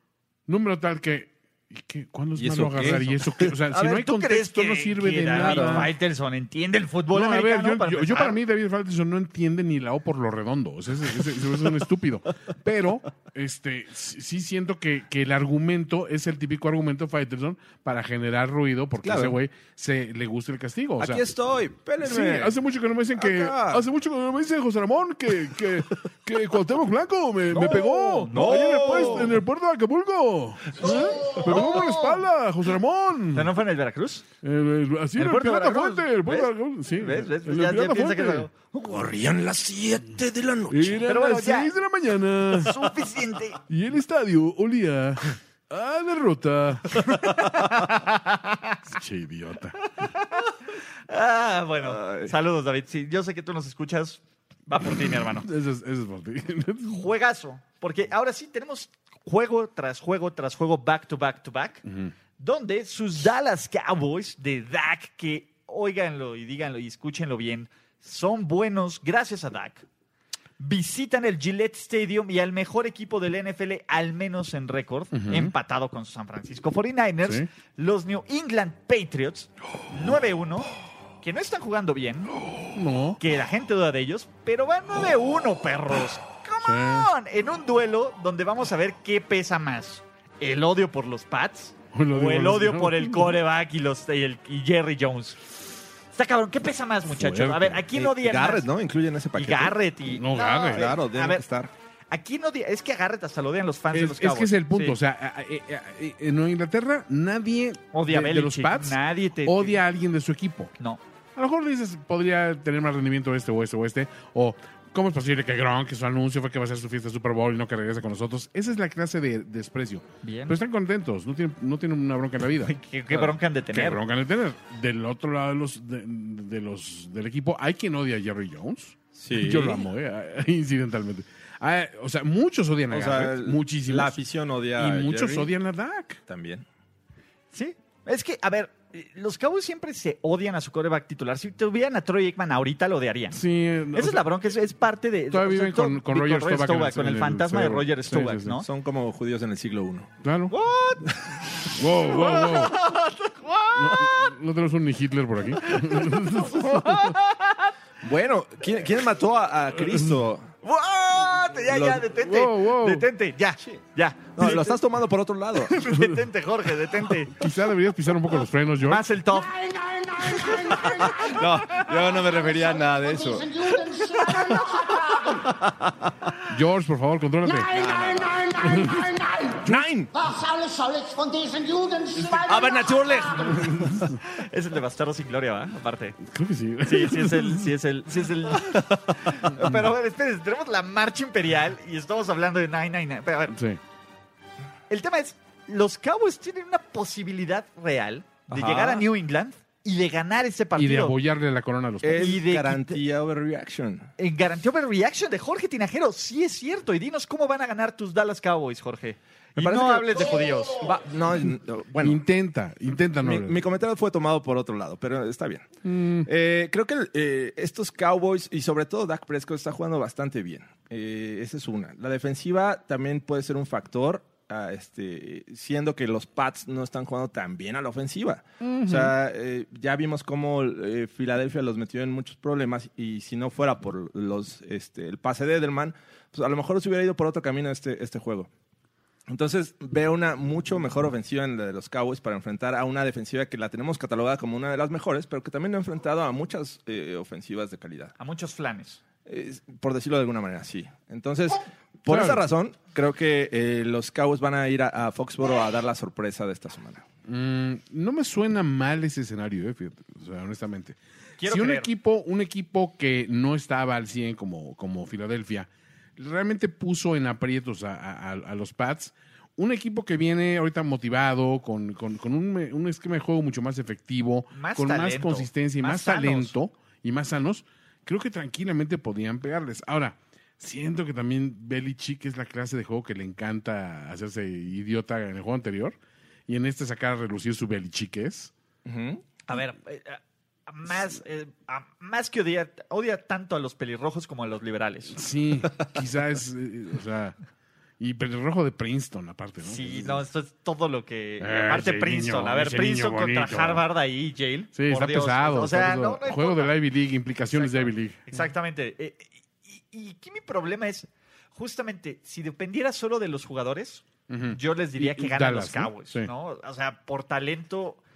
número tal que. ¿y qué? ¿Cuándo es ¿Y malo eso qué? agarrar? ¿Y eso qué? O sea, A si ver, no hay ¿tú crees contexto, no que- sirve que de David nada. Faitelson entiende el fútbol No, a ver, americano. yo, yo- yo para empezar? mí David Faitelson no entiende ni la O por lo redondo. O sea, ese- ese- ese es un estúpido. Pero este sí sí siento que, que el argumento es el típico argumento de Faitelson para generar ruido porque Claro. ese güey se le gusta el castigo. O sea, Aquí estoy, pélenme. Sí, hace mucho que no me dicen que. Acá. Hace mucho que no me dicen José Ramón que, que, que Cuauhtémoc Blanco me, me pegó. no. Allá en el, puest- en el puerto de Acapulco. ¿Eh? Me pegó por la espalda, José Ramón. O sea, ¿No fue en el Veracruz? Eh, eh, así ¿En en el el puerto de Pirata Veracruz? Fuente. El puerto de ¿Ves? Acapulcos, Sí. ¿Ves? ¿Ves? en el Ya, ya Pirata piensa que Fuente. no. Corrían las 7 de la noche. Eran Pero bueno, las ya. 6 de la mañana Suficiente. y el estadio olía a derrota. che, idiota. Ah, bueno. Saludos, David. Sí, yo sé que tú nos escuchas. Va por ti, mi hermano. Eso es, eso es por ti. Juegazo. Porque ahora sí tenemos juego tras juego tras juego, back to back to back. Donde sus Dallas Cowboys de Dak, que óiganlo y díganlo y escúchenlo bien, son buenos gracias a Dak. Visitan el Gillette Stadium y al mejor equipo del NFL, al menos en récord, empatado con San Francisco 49ers, Sí. los New England Patriots, 9-1, que no están jugando bien, No. que la gente duda de ellos, pero van 9-1, perros. ¡Come on! En un duelo donde vamos a ver qué pesa más. ¿El odio por los Pats? O el odio ¿O por el los odio Browns. por el coreback y, los, y, el- y Jerry Jones? Está cabrón. ¿Qué pesa más, muchachos? A ver, ¿a quién Eh, odian Garrett, más? ¿no? Incluyen ese Y paquete. Garrett. Y... No, Garrett. eh, Claro, a deben ver, que estar. ¿A quién odia? Es que a Garrett hasta lo odian los fans de Es, los es Cowboys. que es el punto, Sí. o sea, a- a- a- en Nueva Inglaterra nadie Odia a de, de los Belichick, Pats nadie te- odia a alguien de su equipo. No. A lo mejor dices, podría tener más rendimiento este o este o este, o cómo es posible que Gronk, que su anuncio fue que va a ser su fiesta de Super Bowl y no que regrese con nosotros. Esa es la clase de desprecio. Bien. Pero están contentos, no tienen, no tienen una bronca en la vida. ¿Qué, qué bronca han de Qué tener? bronca han de tener. Del otro lado de los, de, de los del equipo, hay quien odia a Jerry Jones. Sí. Yo lo amo, eh, incidentalmente. Ah, o sea, muchos odian a O sea, Garrett, muchísimos. La afición odia. a Y muchos Jerry odian a Dak. También. Sí. Es que, a ver, eh, los Cowboys siempre se odian a su coreback titular. Si tuvieran a Troy Aikman ahorita, lo odiarían. Sí, Esa es la bronca, es, es parte de. Todavía o sea, viven todo- con- con Roger Staubach en el- con en el el fantasma de cerebro. Roger Sí, Staubach, sí, sí. ¿no? Son como judíos en el siglo I. Claro. Wow, wow, wow. No, no tenemos un ni Hitler por aquí. Bueno, ¿quién, quién mató a, a Cristo? ¡What! Ya, ya, Los- detente. Wow, wow. Detente, ya, ya. No, lo estás tomando por otro lado. detente, Jorge, detente. Quizá deberías pisar un poco los frenos, George. Más el top. No, yo no me refería a nada de eso. George, por favor, contrólate. Nine. Aber Ah, Aber natürlich. Es el de Bastardo sin Gloria, ¿va? Aparte. Creo que sí. Sí, sí es el, sí es el, sí es el. Pero a ver, espérense, tenemos la marcha imperial y estamos hablando de 999. Pero a ver, Sí. El tema es, los Cowboys tienen una posibilidad real de Ajá. llegar a New England y de ganar ese Y de partido. apoyarle la corona a los Eh, Pats. Y de- Es garantía overreaction. en garantía overreaction de Jorge Tinajero, sí es cierto. Y dinos cómo van a ganar tus Dallas Cowboys, Jorge. Me Y parece no que- hables ¡Oh! de judíos. Va- Mm, no, n- bueno. Intenta, intenta no. Mi, hablar. mi comentario fue tomado por otro lado, pero está bien. Mm. Eh, creo que eh, estos Cowboys y sobre todo Dak Prescott está jugando bastante bien. Eh, esa es una. La defensiva también puede ser un factor, ah, este, siendo que los Pats no están jugando tan bien a la ofensiva. O sea, eh, ya vimos cómo eh, Filadelfia los metió en muchos problemas y si no fuera por los, este, el pase de Edelman, pues a lo mejor se hubiera ido por otro camino este, este juego. Entonces veo una mucho mejor ofensiva en la de los Cowboys para enfrentar a una defensiva que la tenemos catalogada como una de las mejores, pero que también ha enfrentado a muchas eh, ofensivas de calidad, A muchos flanes. Es- por decirlo de alguna manera, sí. Entonces, por Claro. esa razón, creo que eh, los Cowboys van a ir a, a Foxboro a dar la sorpresa de esta semana. Mm, no me suena mal ese escenario, eh, fíjate, o sea, honestamente. Quiero si un creer. equipo, un equipo que no estaba al 100 como, como Filadelfia, realmente puso en aprietos a, a- a- a los Pats, un equipo que viene ahorita motivado, con, con- con un, me- un esquema de juego mucho más efectivo, Más con más talento, consistencia y más más, sanos. talento y más sanos, creo que tranquilamente podían pegarles. Ahora, siento que también Belichick es la clase de juego que le encanta hacerse idiota en el juego anterior y en este sacar a relucir su Belichickes. A ver, eh, a- más, eh, a- más que odiar, odia tanto a los pelirrojos como a los liberales. Sí, quizás, eh, o sea, y pelirrojo de Princeton aparte, ¿no? Sí, no, esto es todo lo que. Ah, aparte, ese Princeton. niño, a ver, ese Princeton niño contra bonito. Harvard ahí, Yale. Sí, está por Dios. pesado. O sea, está no, pesado. no Juego importa. de la Ivy League, implicaciones de Ivy League. Exactamente. Eh, y, y aquí mi problema es, justamente, si dependiera solo de los jugadores, Ujú. yo les diría Mm. Y- que y ganan Dallas, los ¿no? Cowboys, Sí. ¿no? O sea, por talento,